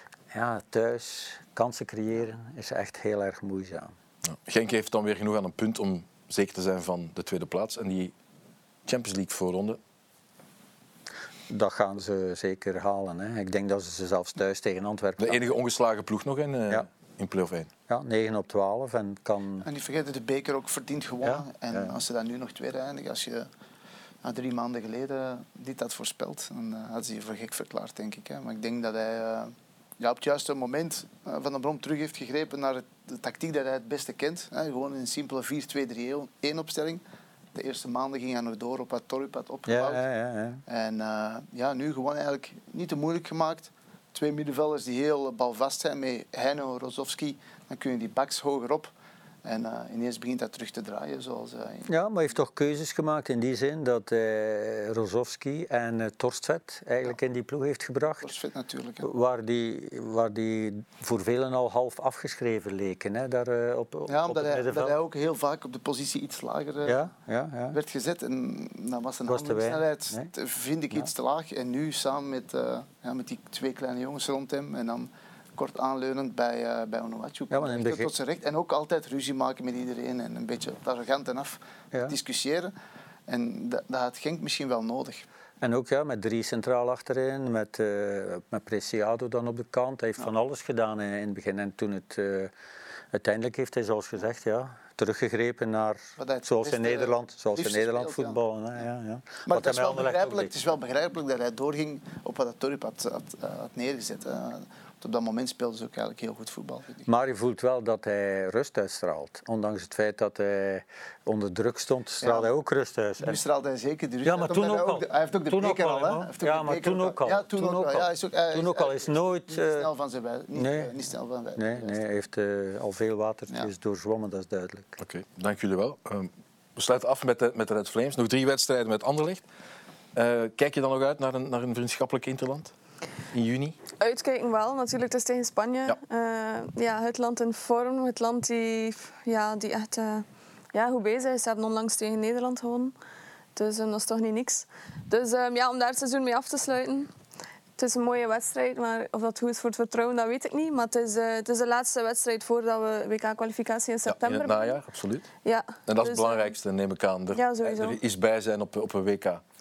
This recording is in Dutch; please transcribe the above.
ja, thuis kansen creëren is echt heel erg moeizaam. Ja. Genk heeft dan weer genoeg aan een punt om zeker te zijn van de tweede plaats. En die Champions League voorronde, Dat gaan ze zeker halen. Hè. Ik denk dat ze ze zelfs thuis tegen Antwerpen... de enige ongeslagen ploeg nog in, eh, Ja. in play-off 1. Ja, 9 op 12 en kan... En niet vergeten, de beker ook verdiend gewonnen. Ja, En ja. als ze dan nu nog tweede eindigen, als je na drie maanden geleden dit had voorspeld, dan uh, had ze je voor gek verklaard, denk ik. Hè. Maar ik denk dat hij eh, ja, op het juiste moment eh, Van den Brom terug heeft gegrepen naar het- de tactiek dat hij het beste kent. Hè. Gewoon een simpele 4-2-3-1 opstelling. De eerste maanden ging hij nog door op wat Torp had opgebouwd. Ja, ja, ja, ja. En ja, nu gewoon eigenlijk niet te moeilijk gemaakt. Twee middenvelders die heel balvast zijn met Heino Rozovski. Dan kun je die baks hoger op. En eh, ineens begint dat terug te draaien. Zoals, in- Ja, maar hij heeft toch keuzes gemaakt in die zin dat hij Rozovski en Torstvet eigenlijk in die ploeg heeft gebracht. Korsvet natuurlijk. Hè. Waar die, waar die voor velen al half afgeschreven leken. Hè, daar, op, op, Ja, op omdat het hij, hij ook heel vaak op de positie iets lager Ja, ja, ja. werd gezet. En dan was zijn weinig, handelingssnelheid, nee. vind ik, iets te laag. En nu samen met, ja, met die twee kleine jongens rond hem. En dan kort aanleunend bij, eh bij Onuachu. Ja, maar in het begin- tot zijn recht. En ook altijd ruzie maken met iedereen. En een beetje arrogant en af Ja. discussiëren. En dat, dat had Genk misschien wel nodig. En ook ja, met drie centraal achterin, met, eh, met Preciado dan op de kant. Hij heeft van alles gedaan in, in het begin. En toen het, eh, uiteindelijk heeft hij, zoals gezegd, ja, teruggegrepen naar het zoals in Nederland, zoals in Nederland speelt, ja. voetballen. Ja, ja. Maar het is, wel begrijpelijk, het is wel begrijpelijk dat hij doorging op wat Torp had, had, had neergezet. Op dat moment speelde ze ook eigenlijk heel goed voetbal. Vind ik. Maar je voelt wel dat hij rust uitstraalt. Ondanks het feit dat hij onder druk stond, straalde Ja. hij ook rust uit. Nu straalde hij zeker de rust Ja, maar uit, toen ook al. de- Hij heeft ook de Toen ook beker al, hè. Ja, maar toen ook al. Ja, toen, Toen ook al. Ja, hij is ook, hij, Toen ook al. Is nooit, Niet eh, snel van zijn wij. Niet, nee. eh, niet snel van wij. Nee, nee, hij heeft eh, al veel watertjes Ja. doorzwommen, dat is duidelijk. Oké, dank jullie wel. Ehm, we sluiten af met de, met de Red Flames. Nog drie wedstrijden met Anderlecht. Eh, kijk je dan nog uit naar een, naar een vriendschappelijk interland in juni? Uitkijken wel, natuurlijk. Het is tegen Spanje. Ja. Ja. ja, het land in vorm. Het land die, ja, die echt eh, ja, goed bezig is. Ze hebben onlangs tegen Nederland gewonnen. Dus eh, dat is toch niet niks. Dus ehm, ja, om daar het seizoen mee af te sluiten. Het is een mooie wedstrijd, maar of dat goed is voor het vertrouwen, dat weet ik niet. Maar het is, eh, het is de laatste wedstrijd voordat we WK-kwalificatie in Ja, in september het najaar, absoluut. Ja, En dat is dus, het belangrijkste, neem ik aan. Er, ja, sowieso. er is bij zijn op, op een WK.